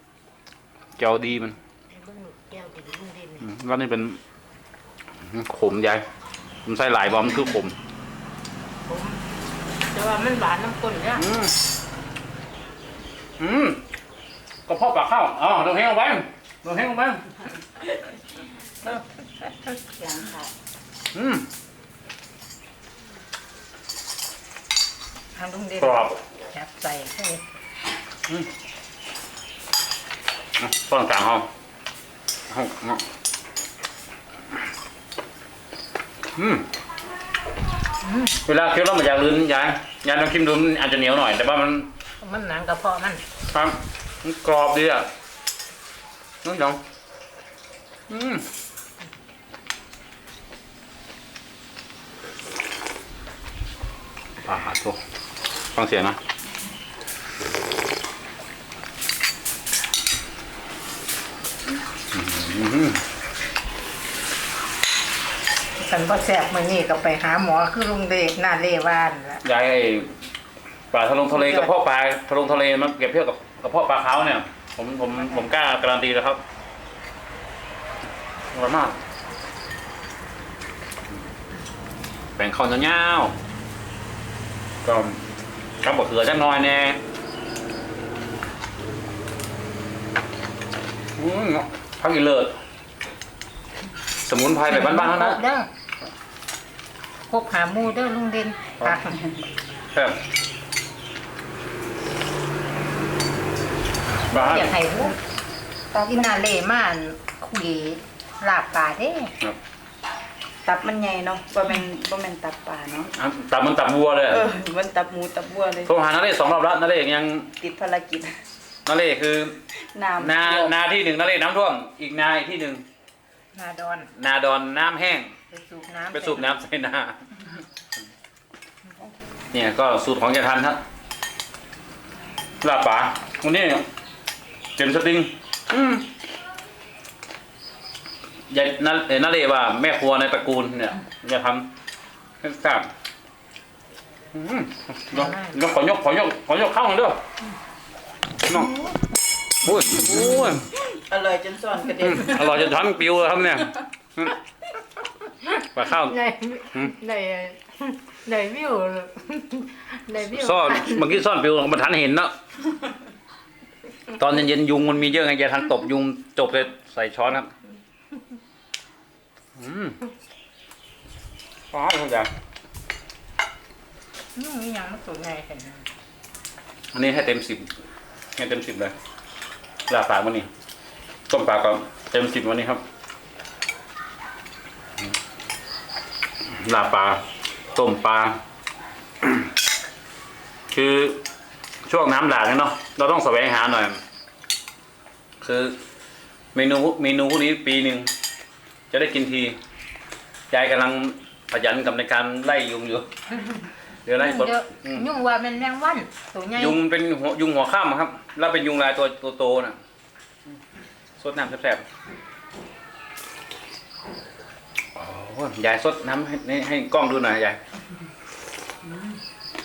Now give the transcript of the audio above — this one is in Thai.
แจวดีมันเบิ่งลูกแก้วกินลุงเด่นอืมแล้วนี่เป็นอื้อขมยายผมใส่หลายบอมนคือขมผม แต่ว่ามันหวานน้ำข้นเนี่ยอืมอืมกระเพาะปลาข้าวอ๋อเราเฮงเอาไว้เราเฮงเอาไว้อย่างค่ะอืมทางลุงเด่นกรอบจับใส่ให้อะต้นกลางห้องห้องห้องอืม เวลาเคี้ยวแล้วมันจะลื่นยายยายลองชิมดูมันอาจจะเหนียวหน่อย แต่ว่ามันมันหนังกระเพาะมันครับมันกรอบดีอะน้องยองอืมปลาหาตัวฟังเสียงนะ ฉันพอแซ่บมื้อนี้ก็ไปหาหมอคือลุงเดชหน้าเลวานละยายไอ้ปลาทะลงทะเลกระเพาะปลาทะลงทะเลมันเก็บเทียบกับกระเพาะปลาเขาเนี่ย ผมผมผมกล้าการันตีแล้วครับอร่อยมากแบ่งข้าวเหนียวๆก็กับบักเขือจังน้อยแน่อืมพักอีเลิศสมุนไพรแบบบ้านๆเท่านั้น เด้อ พบหาหมูเด้อลุงเด่นผักครับบ้านอยากให้พวกอีหน้าเลม่านคุยลาบปลาเด้ครับตับมันใหญ่เนาะบ่แม่นบ่แม่นตับปลาเนาะอะตับมันตับวัวเลยเออมันตับหมูตับวัวเลยโทรหานาเล่สองรอบแล้วนาเล่ยังติดภารกิจนาเล่คือน้ำนานาที่หนึ่งนาเล่น้ำท่วมอีกนาอีกที่หนึ่งนาดอน นาดอนน้ำแห้ง ไปสูบน้ำไปสูบน้ำใส่นาเนี่ยก็สูตรของยายทันครับลาบป่าวันนี้เจมสติงอืมยายนาเอ่อนาเล่ว่าแม่ครัวในตระกูลเนี่ยจะทำให้ทราบอืมเดี๋ยวเดี๋ยวขอยกขอยกขอยกเข้าหน่อยเด้อน้องโอ้ยโอ้ย อร่อยจนซ่อนกระอืเด็นมอร่อยจนช้อนปิวเลยครับเนี่ยอืม ปลาข้าว ในหืม ในในวิวในวิวซ่อนเมื่อกี้ซ่อนปิวมันทันเห็นเนาะตอนเย็นๆยุงมันมีเยอะไงยายทันตบยุงจบเลยใส่ช้อนครับอืมฟ้าทุกอย่างอืมนี่ยังมันสูงไงเห็นอันนี้ให้เต็มสิบให้เต็มสิบเลยลาบปลาวันนี้ต้มปลาก็เต็มสิบวันนี้ครับ ลาบปลาต้มปลาคือช่วงน้ำหลากเนี่ยเนาะเราต้องแสวงหาหน่อย คือเมนูเมนูพวกนี้ปีหนึ่งจะได้กินทียายกำลังขยันกับในการไล่ยุงอยู่เดี๋ยวไล่ปลดเดี๋ยวอืมยุ่งว่าแมันแมงวันตัวใหญ่ยุงเป็นหัวยุงหัวข้ามครับ แล้วเป็นยุงลายตัวโตๆน่ะสดน้ำแซ่บๆ โอ้ยายสดน้ำให้ให้ให้กล้องดูหน่อยยาย